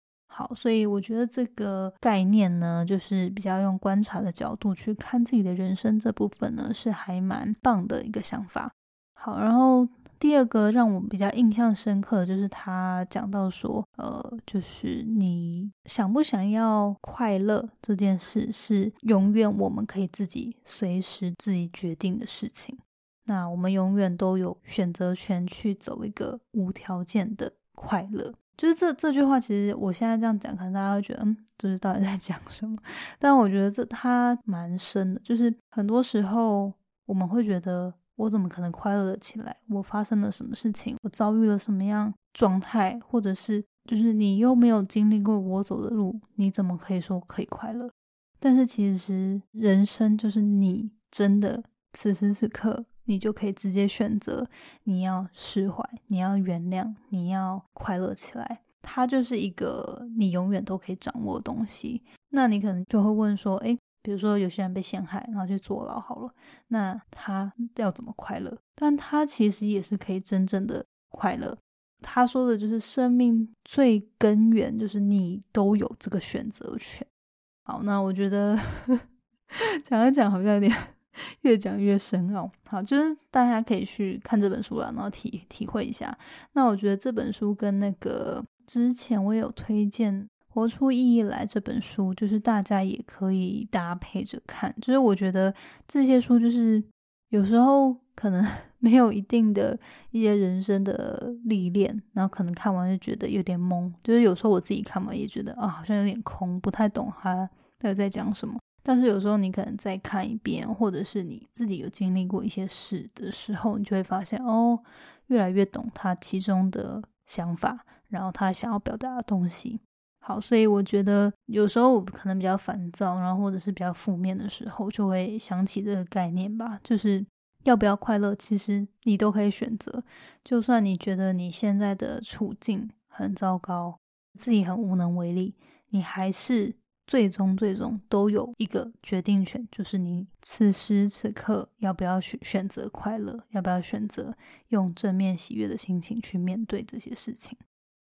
好，所以我觉得这个概念呢，就是比较用观察的角度去看自己的人生这部分呢，是还蛮棒的一个想法。好，然后。第二个让我比较印象深刻的就是他讲到说，呃，就是你想不想要快乐这件事，是永远我们可以自己随时自己决定的事情。那我们永远都有选择权去走一个无条件的快乐。就是这这句话，其实我现在这样讲，可能大家会觉得，嗯，就是到底在讲什么？但我觉得这它蛮深的，就是很多时候我们会觉得。我怎么可能快乐的起来？我发生了什么事情？我遭遇了什么样状态？或者是就是你又没有经历过我走的路，你怎么可以说可以快乐？但是其实人生就是你真的此时此刻，你就可以直接选择你要释怀，你要原谅，你要快乐起来。它就是一个你永远都可以掌握的东西。那你可能就会问说，诶，比如说有些人被陷害，然后去坐牢好了，那他要怎么快乐？但他其实也是可以真正的快乐。他说的就是生命最根源，就是你都有这个选择权。好，那我觉得 讲一讲好像有点 越讲越深奥。好，就是大家可以去看这本书了，然后体体会一下。那我觉得这本书跟那个之前我有推荐。活出意义来这本书，就是大家也可以搭配着看。就是我觉得这些书，就是有时候可能 没有一定的一些人生的历练，然后可能看完就觉得有点懵。就是有时候我自己看嘛也觉得啊，好像有点空，不太懂他到底在讲什么。但是有时候你可能再看一遍，或者是你自己有经历过一些事的时候，你就会发现哦，越来越懂他其中的想法，然后他想要表达的东西。好，所以我觉得有时候我可能比较烦躁，然后或者是比较负面的时候，就会想起这个概念吧，就是要不要快乐，其实你都可以选择。就算你觉得你现在的处境很糟糕，自己很无能为力，你还是最终最终都有一个决定权，就是你此时此刻要不要选选择快乐，要不要选择用正面喜悦的心情去面对这些事情。